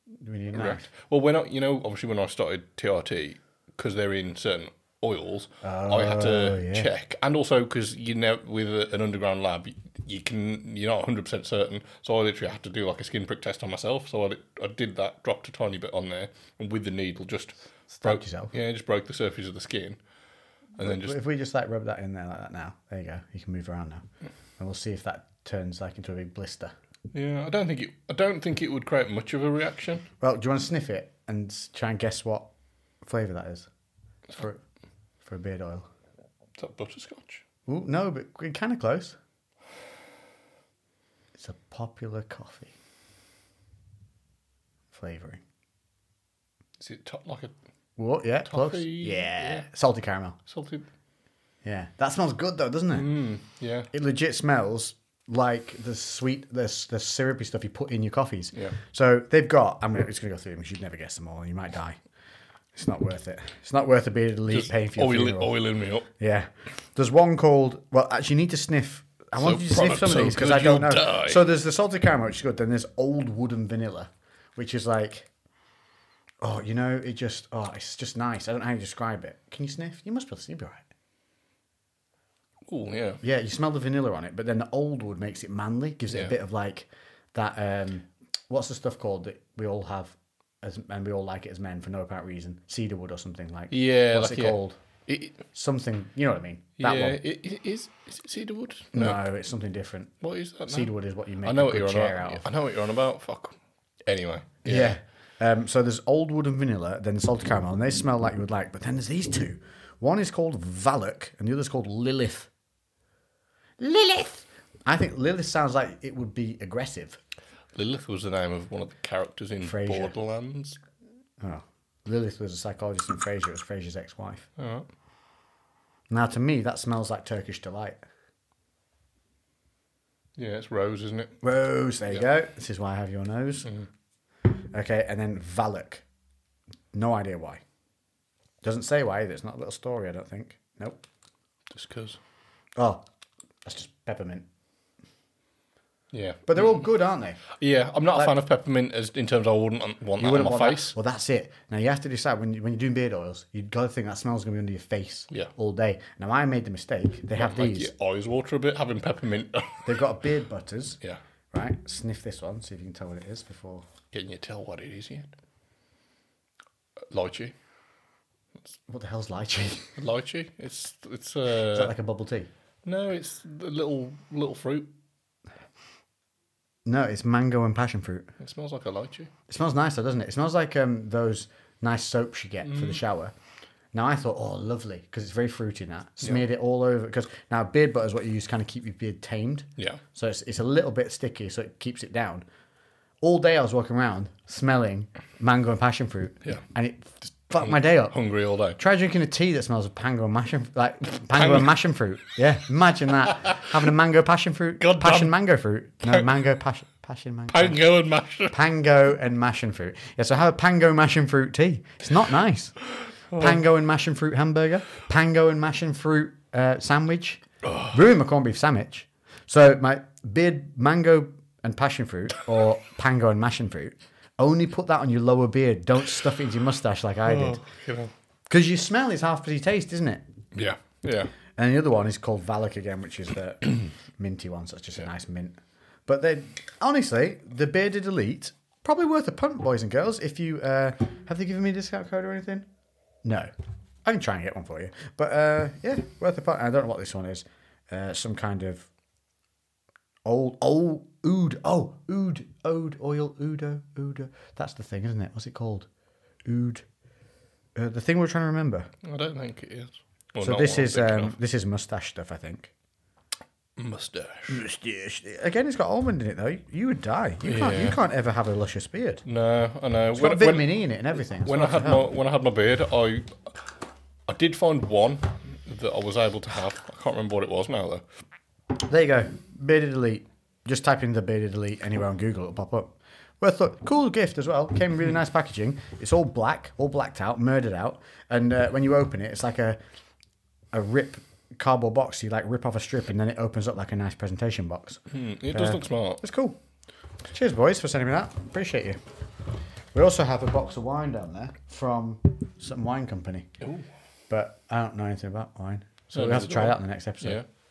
Do we need a knife? reacts. Well, when I, you know, obviously when I started TRT, because they're in certain oils, I had to Oh, yeah. check, and also because you know, with a- an underground lab, you, you can you're not 100 percent certain. So I literally had to do like a skin prick test on myself. So I, li- I did that, dropped a tiny bit on there, and with the needle just broke yourself. Yeah, just broke the surface of the skin, and then But just if we just like rub that in there like that now, there you go. You can move around now, and we'll see if that turns like into a big blister. yeah. I don't think it. I don't think it would create much of a reaction. Well, do you want to sniff it and s- try and guess what flavour that is for for a beard oil? Is that butterscotch? Ooh, no, but kind of close. It's a popular coffee flavouring. Is it top, like a What? Yeah, close. Toffee, Yeah. yeah. salty caramel. salted? Yeah, that smells good though, doesn't it? Mm, yeah. it legit smells like the sweet, the, the syrupy stuff you put in your coffees. Yeah. So they've got. I'm gonna, just going to go through them because you'd never guess them all, and you might die. It's not worth it. It's not worth a bearded elite Just paying for your oiling, funeral. oiling me up. Yeah. There's one called. Well, actually, you need to sniff. I want you to sniff products some of so these because I good don't know. you'll die. So there's the salted caramel, which is good. Then there's old wooden vanilla, which is like. Oh, you know, it just oh, it's just nice. I don't know how you describe it. Can you sniff? You must be able to sniff, right? Oh yeah. Yeah, you smell the vanilla on it, but then the old wood makes it manly, gives it a Yeah. bit of like that. Um, what's the stuff called that we all have as and we all like it as men for no apparent reason? Cedar wood or something like. Yeah, what's like, it yeah. called? It, Something. You know what I mean? That yeah, one. It, it is. Is it cedarwood? No. it's something different. What is that? Now? Cedarwood is what you make I know a what good you're on chair out about. of. I know what you're on about. Fuck. Anyway. Yeah. Um, so there's old wood and vanilla, then salted caramel, and they smell like you would like. But then there's these two. One is called Valak, and the other's called Lilith. Lilith. I think Lilith sounds like it would be aggressive. Lilith was the name of one of the characters in Frasier. Borderlands. Oh, Lilith was a psychologist in Frasier. It was Frasier's ex-wife. Alright. Now, to me, that smells like Turkish delight. Yeah, it's Rose, isn't it? Rose, there you go. This is why I have your nose. Mm-hmm. Okay, and then Valak. No idea why. Doesn't say why either. It's not a little story, I don't think. Nope. Just because. Oh, that's just peppermint. Yeah. But they're all good, aren't they? Yeah, I'm not a fan of peppermint as in terms I wouldn't want that on my want that- face. Well, that's it. Now you have to decide when you, when you're doing beard oils, you got to think that smell's going to be under your face Yeah. all day. Now I made the mistake. They have Like these. your eyes water a bit having peppermint. They've got beard butters. yeah. Right. Sniff this one. See if you can tell what it is before. Can you tell what it is yet? Lychee. What the hell's lychee? is Lychee. It's it's uh that like a bubble tea? no, it's the little little fruit. No, it's mango and passion fruit. It smells like a lychee. It smells nice though, doesn't it? It smells like um, those nice soaps you get for Mm. the shower. Now I thought, oh, lovely, because it's very fruity. and That smeared it all over. Because now beard butter is what you use to kind of keep your beard tamed. Yeah. So it's, it's a little bit sticky, so it keeps it down. All day I was walking around smelling mango and passion fruit. Yeah. Mm. And it fucked my day up. Hungry all day. Try drinking a tea that smells of pango and passion, like pango and passion fruit. Yeah, imagine that. Having a mango passion fruit, God damn- passion mango fruit. No, mango passion, passion mango. Pango and mash. Pango and mashing fruit. Yeah, so have a pango mashing fruit tea. It's not nice. Pango and mashing fruit hamburger. Pango and mashing fruit uh, sandwich. Ruin my corned beef sandwich. So my beard, mango and passion fruit, or pango and mashing fruit. Only put that on your lower beard. Don't stuff it into your mustache like I Oh. did. Because your smell is half the taste, isn't it? Yeah, yeah. And the other one is called Valak again, which is the minty one. So it's just a nice mint. But they, honestly, the bearded elite probably worth a punt, boys and girls. If you uh, have they given me a discount code or anything? No, I can try and get one for you. But uh, yeah, worth a punt. I don't know what this one is. Uh, some kind of old old oud oh oud oud oil udo udo. That's the thing, isn't it? What's it called? Oud. Uh, the thing we're trying to remember. I don't think it is. Well, So not this what I'm is thinking um, this is mustache stuff, I think. of. mustache. Mustache. Again, it's got almond in it though. You would die. You can't. You Yeah. can't ever have a luscious beard. No, I know. It's got When, when, vitamin E in it and everything. when I had my when I had my beard, I I did find one that I was able to have. I can't remember what it was now though. There you go. Bearded Elite. Just type in the Bearded Elite anywhere on Google, it'll pop up. Worth look. Cool gift as well. Came in really nice packaging. It's all black, all blacked out, murdered out. And uh, when you open it, it's like a a rip cardboard box. You like rip off a strip, and then it opens up like a nice presentation box. Mm, It Uh, does look smart. It's cool. Cheers, boys, for sending me that. Appreciate you. We also have a box of wine down there from some wine company, but I don't know anything about wine, so No, we have to neither try do I. that in the next episode. Yeah.